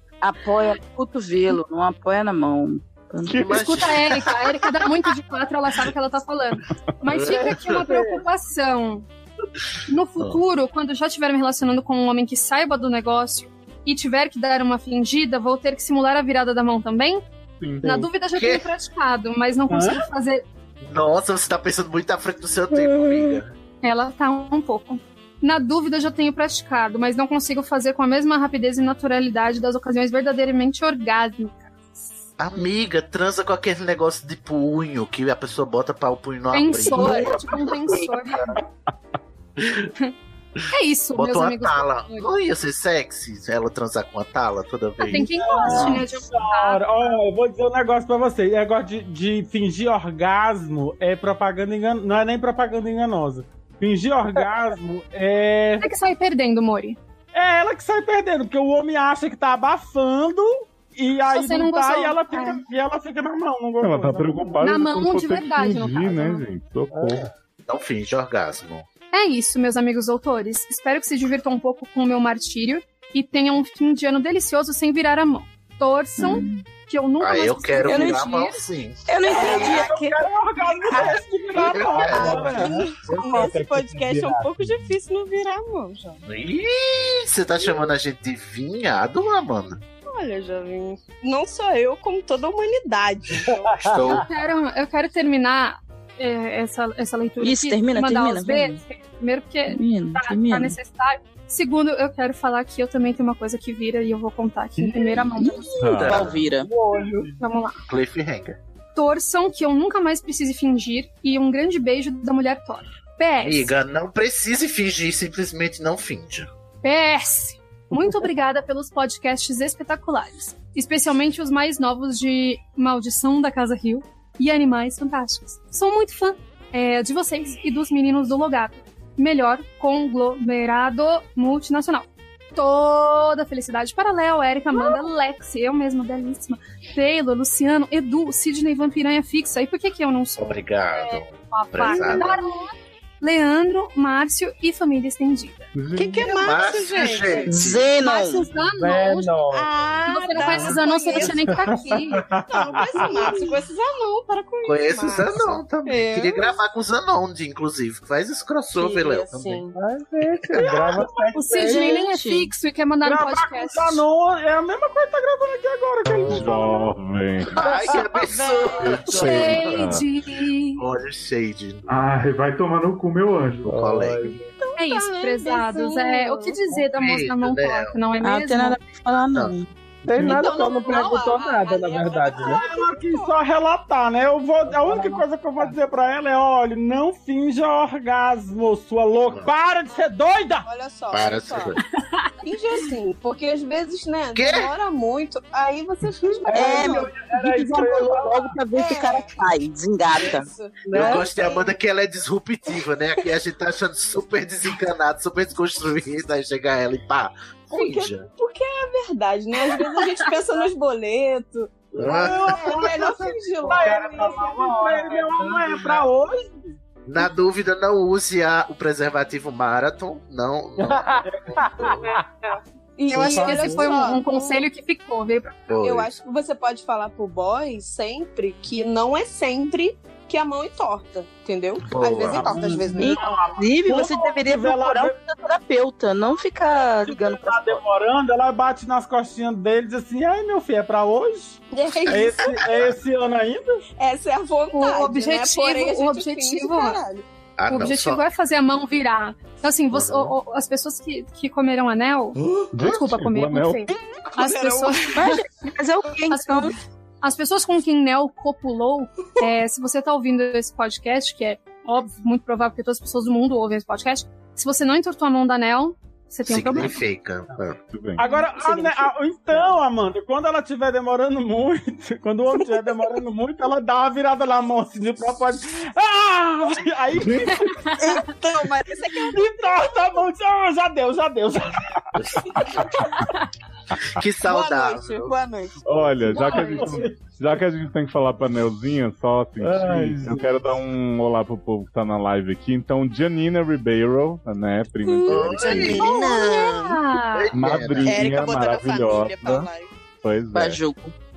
Apoia no cotovelo, não apoia na mão. Que- Escuta a Erika, a Erika dá muito de quatro, ela sabe o que ela tá falando. Mas fica aqui uma preocupação. No futuro, quando já estiver me relacionando com um homem que saiba do negócio e tiver que dar uma fingida, vou ter que simular a virada da mão também? sim. Na dúvida, já Quê? tenho praticado, mas não consigo fazer. Nossa, você tá pensando muito à frente do seu tempo, Uhum. amiga. Ela tá um pouco. Na dúvida, já tenho praticado, mas não consigo fazer com a mesma rapidez e naturalidade das ocasiões verdadeiramente orgásmicas. Amiga, transa com aquele negócio de punho que a pessoa bota pra o punho não Pensor, abrir. tipo um pensor. é isso, Bota um meus uma amigos. tala. Não ia ser sexy ela transar com a tala toda Ah, vez. tem quem goste, né? de Senhora, ó, eu vou dizer um negócio pra vocês. O negócio de, de fingir orgasmo é propaganda enganosa. Não é nem propaganda enganosa. Fingir orgasmo é. Como é que sai perdendo, Mori? É ela que sai perdendo, porque o homem acha que tá abafando e aí você não não tá, gostou. e ela, fica, Ah. e ela fica na mão, não gostou. Ela tá sabe? preocupada Na com mão de você verdade, no fingir, caso, né, né? gente? Socorro. Não finge orgasmo. É isso, meus amigos doutores. Espero que se divirtam um pouco com o meu martírio e tenham um fim de ano delicioso sem virar a mão. Torçam, que eu nunca Ah, mais eu consigo- quero não virar a entendi. mão sim. Eu É, não entendi. Eu quero um orgasmo desse tá de tá virar a mão agora. Nesse podcast é um pouco difícil não virar a mão, jovem. Ih, você tá chamando a gente de vinhado, Amanda? Olha, jovem, não só eu, como toda a humanidade. Estou. Eu quero, eu quero terminar é, essa, essa leitura. Isso, aqui, termina, mandar termina, os termina. beijos. Primeiro, porque Termina, tá termina. necessário. Segundo, eu quero falar que eu também tenho uma coisa que vira e eu vou contar aqui Hum. em primeira mão. pra vocês. Tá. Qual vira? Vamos lá. Cliffhanger. Torçam que eu nunca mais precise fingir e um grande beijo da mulher Thor. É PS. Amiga, não precise fingir, simplesmente não finge. PS. Muito obrigada pelos podcasts espetaculares, especialmente os mais novos de Maldição da Casa Rio e Animais Fantásticos. Sou muito fã é, de vocês e dos meninos do Logado. Melhor conglomerado multinacional. Toda felicidade para Léo, Érica, Amanda, Lexi, eu mesma, belíssima, Taylor, Luciano, Edu, Sidney, Vampiranha Fixa. E por que, que eu não sou? Obrigado. É, Uma vaca. Prezada. um Darlan, Leandro, Márcio e família estendida. O que, que é Márcio, Márcio, gente? gente. Márcio Zenon! É, Zanon, Ah, você não tá, conhece os anões, você não conheço. tinha nem que estar aqui. Não, não conheço o Márcio, eu conheço os anões, para com isso. Conheço o Márcio. Zanon também. Eu? Queria gravar com o Zanon, de- inclusive. Faz esse crossover, Queria, Léo, também. sim. Mas, gente, grava O Sidney nem é Gente. fixo e quer mandar no Gravar com o podcast. Zanon é a mesma coisa que tá gravando aqui agora, que a gente fala. Jovem. Ai, que absurdo. um Shade. Olha o Shade, Ai, vai tomar no cu, meu anjo. colega. É isso, Ai, prezados. É, o que dizer da moça na mão Beijo, torta, não é Ah, não tem mesmo? nada pra falar, não. Tem nada Então, que ela não não, perguntou a- a- nada, a- na a- verdade, né? Ela quis só relatar, né? Eu vou, a única coisa que eu vou dizer pra ela é: olha, não finja orgasmo, sua louca. Para de ser doida! Olha só, Para olha de só. ser doido. Finge assim, porque às vezes, né, Quê? demora muito, aí você finge pra É, caramba. meu, Dica de amor logo pra ver se o cara cai, desengata. É. Isso. né? Eu gosto de Amanda que ela é disruptiva, né? Aqui a gente tá achando super desencanado, super desconstruído. Aí chega ela e pá, finja. Porque é a verdade, né? Às vezes a gente pensa nos boletos. Ah, É melhor fingir logo. Pra ele, meu amor, é pra hoje. Na dúvida, não use a- o preservativo Marathon. Não, não. E Eu acho que olha esse foi um, só, um conselho que ficou, veio pra foi. Eu acho que você pode falar pro boy sempre que não é sempre que a mão entorta, entendeu? Boa. Às vezes entorta, às vezes não. Inclusive, você deveria tiver lá- procurar um fisioterapeuta, não ficar ligando pra Tá demorando, ela bate nas costinhas dele e diz assim: ai, meu filho, é pra hoje? É É isso. esse, é esse ano ainda? Essa é a vontade. O né? objetivo- Porém, a o gente objetivo- finge, caralho. Ah, o não, objetivo só... é fazer a mão virar. Então, assim, você- Uhum. o- o- as pessoas que, que comeram anel. Desculpa, Gente, Tipo, comer, o anel. não sei. As Comeram. pessoas. Mas é o que As, então? as pessoas com quem Neo copulou, é, se você tá ouvindo esse podcast, que é óbvio, muito provável que todas as pessoas do mundo ouvem esse podcast, se você não entortou a mão da Neo, você tem um problema. significa. Ah, Muito bem. Agora, a ne- a- então, Amanda, quando ela estiver demorando muito, quando o homem estiver demorando muito, ela dá uma virada na mão assim de propósito. Ah! Aí Então, mas esse aqui entorta a mão e diz: ah, já deu, já deu. Já Que é boa noite. saudável. Boa noite. Olha, já que, a deu. gente, já que a gente tem que falar pra Nelzinha, só assim, Ai, eu quero dar um olá pro povo que tá na live aqui. Então, Janina Ribeiro, né, prima de Hum. Erika, Ah, madrinha Érica botando a família pra maravilhosa. lá. Pois é. Bajuco.